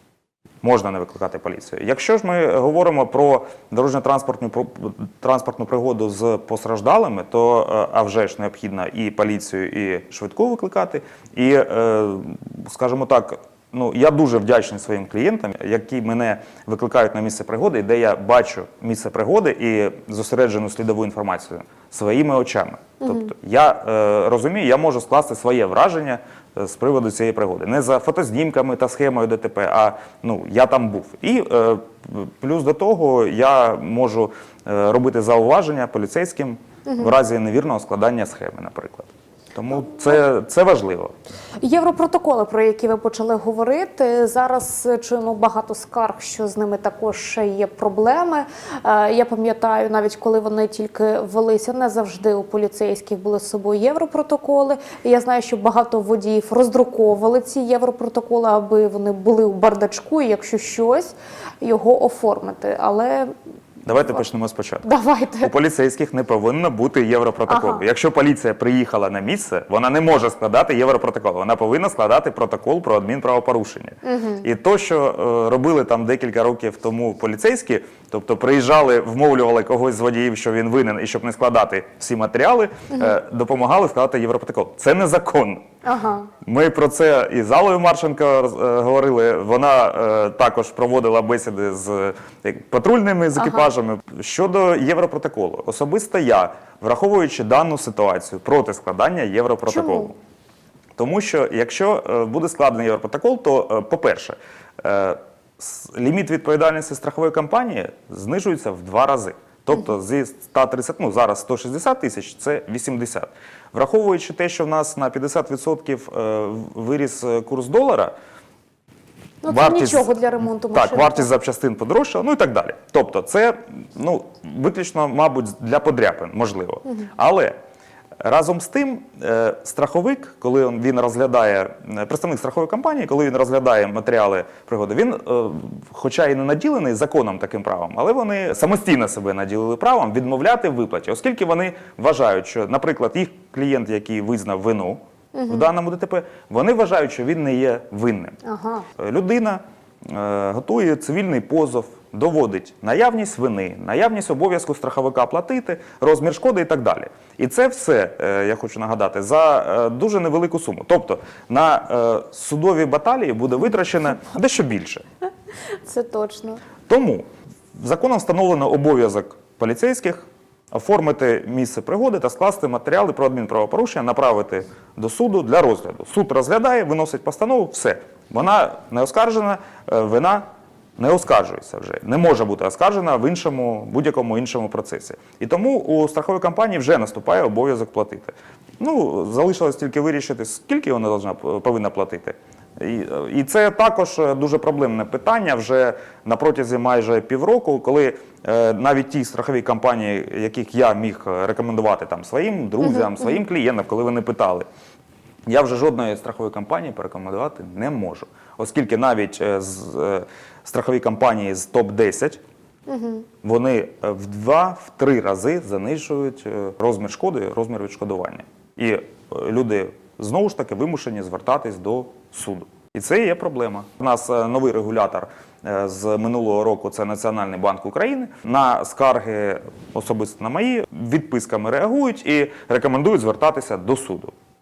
можна не викликати поліцію. Якщо ж ми говоримо про дорожньо-транспортну транспортну пригоду з постраждалими, то е, а вже ж необхідно і поліцію, і швидку викликати. І, е, скажімо так, Ну, я дуже вдячний своїм клієнтам, які мене викликають на місце пригоди, де я бачу місце пригоди і зосереджену слідову інформацію своїми очами. Тобто я е, розумію, я можу скласти своє враження з приводу цієї пригоди. Не за фотознімками та схемою ДТП, а ну, я там був. І е, плюс до того я можу е, робити зауваження поліцейським в разі невірного складання схеми, наприклад. Тому це, це важливо. Європротоколи, про які ви почали говорити, зараз чуємо багато скарг, що з ними також є проблеми. Е, Я пам'ятаю, навіть коли вони тільки ввелися, не завжди у поліцейських були з собою європротоколи. Я знаю, що багато водіїв роздруковували ці європротоколи, аби вони були у бардачку, і якщо щось його оформити. Але Давайте почнемо спочатку. Давайте. У поліцейських не повинно бути європротоколу. Ага. Якщо поліція приїхала на місце, вона не може складати європротокол. Вона повинна складати протокол про адмінправопорушення. І то, що е, робили там декілька років тому поліцейські, тобто приїжджали, вмовлювали когось з водіїв, що він винен, і щоб не складати всі матеріали, е, допомагали складати європротокол. Це незаконно. ага. Ми про це і з Аллою Марченко е, говорили. Вона е, також проводила бесіди з е, патрульними з екіпажами. Щодо європротоколу, особисто я, враховуючи дану ситуацію проти складання європротоколу. Чому? Тому що якщо е, буде складений європротокол, то, е, по-перше, е, ліміт відповідальності страхової компанії знижується в два рази. Тобто зі 130, ну зараз 160 тисяч, це 80. Враховуючи те, що в нас на 50% е, виріс е, курс долара, Ну це нічого для ремонту машин. так, вартість запчастин подорожчала, ну і так далі. Тобто, це ну, виключно, мабуть, для подряпин, можливо. Але разом з тим, е, страховик, коли він розглядає, е, представник страхової компанії, коли він розглядає матеріали пригоди, він, е, хоча і не наділений законом таким правом, але вони самостійно себе наділили правом відмовляти в виплаті, оскільки вони вважають, що, наприклад, їх клієнт, який визнав вину в даному ДТП, вони вважають, що він не є винним. Ага. Людина готує цивільний позов, доводить наявність вини, наявність обов'язку страховика платити, розмір шкоди і так далі. І це все, е, я хочу нагадати, за е, дуже невелику суму. Тобто на е, судові баталії буде витрачено дещо більше. Це точно. Тому законом встановлено обов'язок поліцейських оформити місце пригоди та скласти матеріали про адмінправопорушення, направити до суду для розгляду. Суд розглядає, виносить постанову, все. Вона не оскаржена, вина не оскаржується вже. Не може бути оскаржена в іншому, будь-якому іншому процесі. І тому у страхової компанії вже наступає обов'язок платити. Ну, залишилось тільки вирішити, скільки вона должна, повинна платити. І, і це також е, дуже проблемне питання вже на протязі майже півроку, коли е, навіть ті страхові компанії, яких я міг е, рекомендувати там своїм друзям, своїм клієнтам, коли вони питали, я вже жодної страхової компанії порекомендувати не можу, оскільки навіть е, з е, страхові компанії з топ 10 вони е, в два-три рази занижують е, розмір шкоди, розмір відшкодування. І е, люди знову ж таки вимушені звертатись до суду. І це є проблема. У нас новий регулятор з минулого року це Національний банк України. На скарги, особисто на мої, відписками реагують і рекомендують звертатися до суду.